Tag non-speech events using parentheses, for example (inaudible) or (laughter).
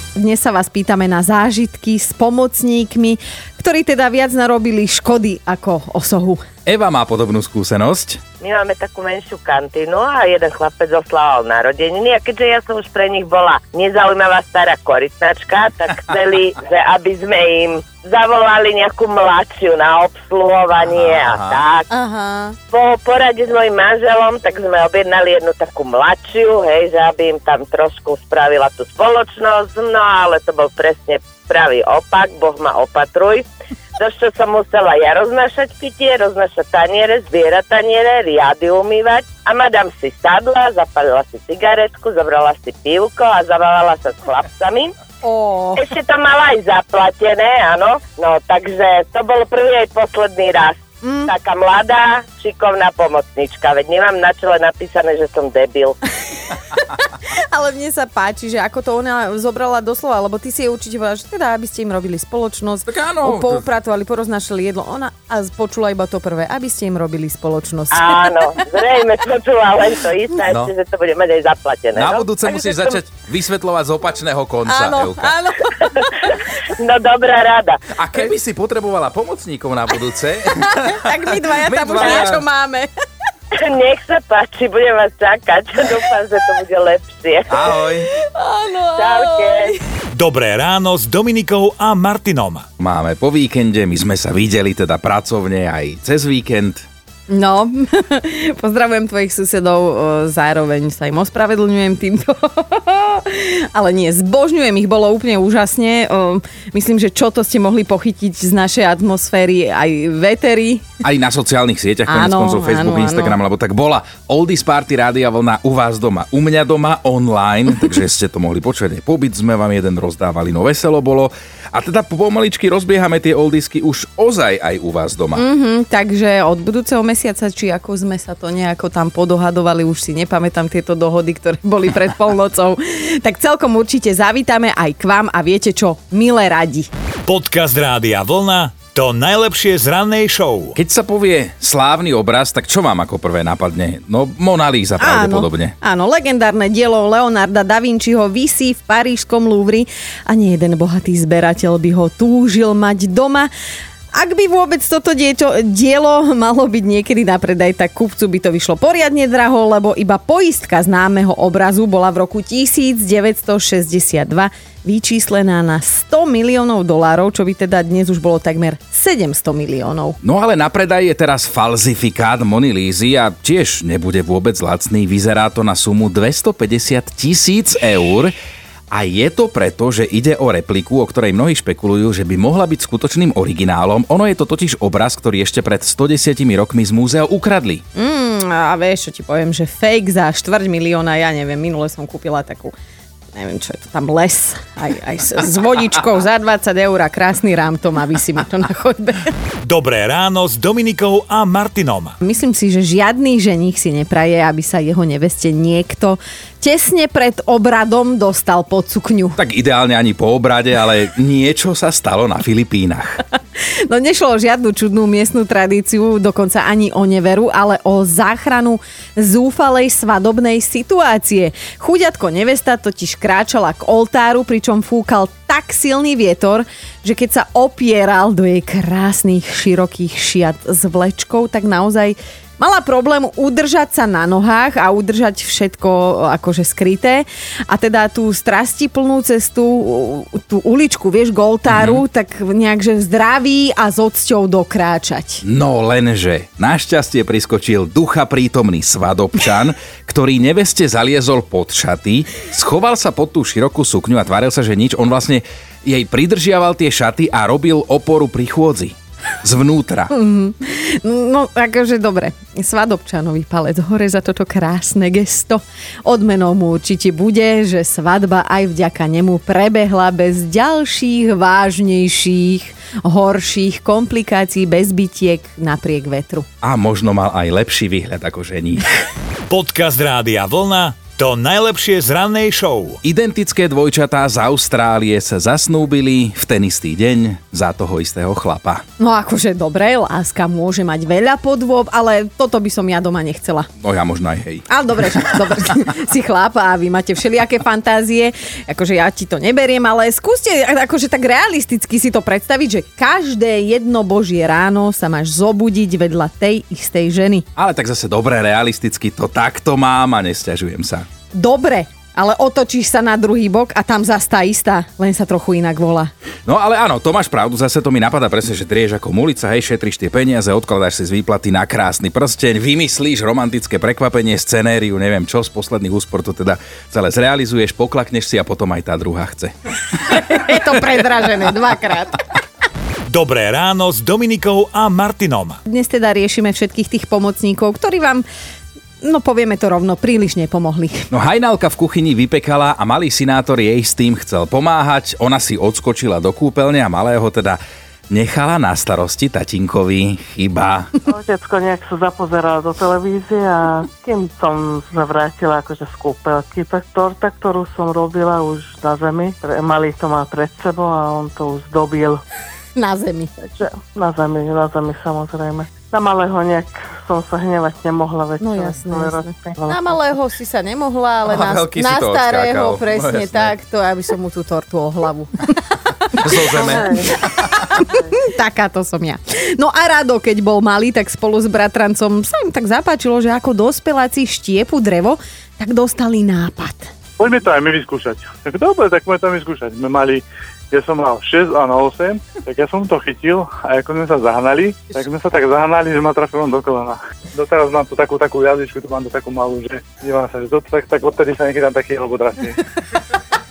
Dnes sa vás pýtame na zážitky s pomocníkmi, ktorí teda viac narobili škody ako osohu. Eva má podobnú skúsenosť. My máme takú menšiu kantínu a jeden chlapec oslával narodeniny a keďže ja som už pre nich bola nezaujímavá stará korytnačka, tak (laughs) chceli, že aby sme im zavolali nejakú mladšiu na obsluhovanie a tak. Aha. Po porade s mojim manželom, tak sme objednali jednu takú mladšiu, hej, že aby im tam trošku spravila tú spoločnosť, no ale to bol presne pravý opak, Boh ma opatruj. To, čo som musela ja roznášať pitie, roznášať taniere, zbierať taniere, riady umývať. A madam si sadla, zapalila si cigaretku, zobrala si pivko a zavala sa s chlapcami. Ó, Ešte to mala aj zaplatené, áno. No, takže to bol prvý aj posledný raz. Mm. Taká mladá, šikovná pomocnička, veď nemám na čele napísané, že som debil. (laughs) ale mne sa páči, že ako to ona zobrala doslova, lebo ty si jej určite povedala, že teda, aby ste im robili spoločnosť, Tak áno. poupratovali, poroznášali jedlo. Ona a počula iba to prvé, aby ste im robili spoločnosť. Áno, (laughs) zrejme počula len to isté, No. ešte, že to bude mať aj zaplatené. Na no? budúce musíš som- začať vysvetľovať z opačného konca, Áno, Evka. áno. No, dobrá rada. A keby si potrebovala pomocníkov na budúce, (laughs) tak my dvaja My tam už dvaja. niečo máme. (laughs) Nech sa páči, budem vás čakať. (laughs) Dúfam, že to bude lepšie. ahoj. Áno, Čaute. Dobré ráno s Dominikou a Martinom. Máme po víkende, my sme sa videli teda pracovne aj cez víkend. No, (laughs) pozdravujem tvojich susedov, zároveň sa im ospravedlňujem týmto. (laughs) Ale nie, zbožňujem ich, bolo úplne úžasne. Myslím, že čo to ste mohli pochytiť z našej atmosféry, aj vetery. Aj na sociálnych sieťach, konec Áno, koncov Facebook, áno, Instagram, lebo tak bola Oldies Party Rádia Vlna u vás doma, u mňa doma, online, (laughs) takže ste to mohli počuť. Aj pobyt sme vám jeden rozdávali, no veselo bolo. A teda pomaličky rozbiehame tie oldisky už ozaj aj u vás doma. Hm, takže od budúceho mesiaca, či ako sme sa to nejako tam podohadovali, už si nepamätám tieto dohody, ktoré boli pred polnocou, tak celkom určite zavítame aj k vám a viete čo, milé radi. Podcast Rádia Vlna. To najlepšie z rannej show. Keď sa povie slávny obraz, tak čo vám ako prvé napadne? No Mona Lisa pravdepodobne. Áno, áno, legendárne dielo Leonarda da Vinciho visí v parížskom Louvre a nie jeden bohatý zberateľ by ho túžil mať doma. Ak by vôbec toto dieťo, dielo malo byť niekedy na predaj, tak kupcu by to vyšlo poriadne draho, lebo iba poistka známeho obrazu bola v roku 1962 vyčíslená na 100 miliónov dolárov, čo by teda dnes už bolo takmer 700 miliónov. No ale na predaj je teraz falzifikát Mony Lízy a tiež nebude vôbec lacný. Vyzerá to na sumu 250 tisíc eur. A je to preto, že ide o repliku, o ktorej mnohí špekulujú, že by mohla byť skutočným originálom. Ono je to totiž obraz, ktorý ešte pred 110 rokmi z múzea ukradli. Mm, a vieš, čo ti poviem, že fake za štvrť milióna, ja neviem, minule som kúpila takú neviem, čo je to tam, les, aj, aj s, vodičkou za 20 eur a krásny rám to má, vysí mi to na chodbe. Dobré ráno s Dominikou a Martinom. Myslím si, že žiadny ženich si nepraje, aby sa jeho neveste niekto tesne pred obradom dostal pod sukňu. Tak ideálne ani po obrade, ale niečo sa stalo na Filipínach. No nešlo o žiadnu čudnú miestnu tradíciu, dokonca ani o neveru, ale o záchranu zúfalej svadobnej situácie. Chuďatko nevesta totiž kráčala k oltáru, pričom fúkal tak silný vietor, že keď sa opieral do jej krásnych širokých šiat s vlečkou, tak naozaj Mala problém udržať sa na nohách a udržať všetko akože skryté. A teda tú strasti plnú cestu, tú uličku, vieš, k oltáru, mm-hmm. tak nejak, že zdraví a s odsťou dokráčať. No lenže, našťastie priskočil ducha prítomný svadobčan, (laughs) ktorý neveste zaliezol pod šaty, schoval sa pod tú širokú sukňu a tváril sa, že nič. On vlastne jej pridržiaval tie šaty a robil oporu pri chôdzi. Zvnútra. No, akože dobre. Svadobčanový palec hore za toto krásne gesto. Odmenou mu určite bude, že svadba aj vďaka nemu prebehla bez ďalších vážnejších, horších komplikácií, bez bytiek napriek vetru. A možno mal aj lepší výhľad ako žení. Podcast Rádia Vlna. To najlepšie z rannej show. Identické dvojčatá z Austrálie sa zasnúbili v ten istý deň za toho istého chlapa. No akože dobre, láska môže mať veľa podôb, ale toto by som ja doma nechcela. No ja možno aj hej. Ale dobre, dobre, (laughs) si chlapa a vy máte všelijaké fantázie, akože ja ti to neberiem, ale skúste akože tak realisticky si to predstaviť, že každé jedno božie ráno sa máš zobudiť vedľa tej istej ženy. Ale tak zase dobre, realisticky to takto mám a nesťažujem sa. Dobre, ale otočíš sa na druhý bok a tam zas tá istá, len sa trochu inak volá. No ale áno, to máš pravdu, zase to mi napadá presne, že drieš ako mulica, hej, šetríš tie peniaze, odkladáš si z výplaty na krásny prsteň, vymyslíš romantické prekvapenie, scenériu, neviem čo, z posledných úspor to teda celé zrealizuješ, poklakneš si a potom aj tá druhá chce. (laughs) Je to predražené dvakrát. Dobré ráno s Dominikou a Martinom. Dnes teda riešime všetkých tých pomocníkov, ktorí vám No povieme to rovno, príliš nepomohli. No hajnalka v kuchyni vypekala a malý sinátor jej s tým chcel pomáhať. Ona si odskočila do kúpeľne a malého teda nechala na starosti tatinkovi. Chyba. Otecko nejak sa zapozeral do televízie a kým som sa vrátila akože z kúpeľky, tak torta, ktorú som robila už na zemi, malý to má pred sebou a on to už dobil. Na zemi. Takže na zemi, na zemi samozrejme. Na malého nejak som sa hnevať nemohla. Veď no jasné, jasné. Na malého si sa nemohla, ale na, na starého odskákal. presne no, takto, aby som mu tú tortu o hlavu. (laughs) Zo zeme. (laughs) Takáto som ja. No a Rado, keď bol malý, tak spolu s bratrancom sa im tak zapáčilo, že ako dospeláci štiepu drevo, tak dostali nápad. Poďme to aj my vyskúšať. Tak dobre, tak poďme to vyskúšať. My mali ja som mal 6 a na 8, tak ja som to chytil a ako sme sa zahnali, tak sme sa tak zahnali, že ma trafilo do kolena. Doteraz mám tu takú, takú jazyčku, tu mám to takú malú, že dívam sa, že to, tak, tak odtedy sa nechytám taký alebo drasie.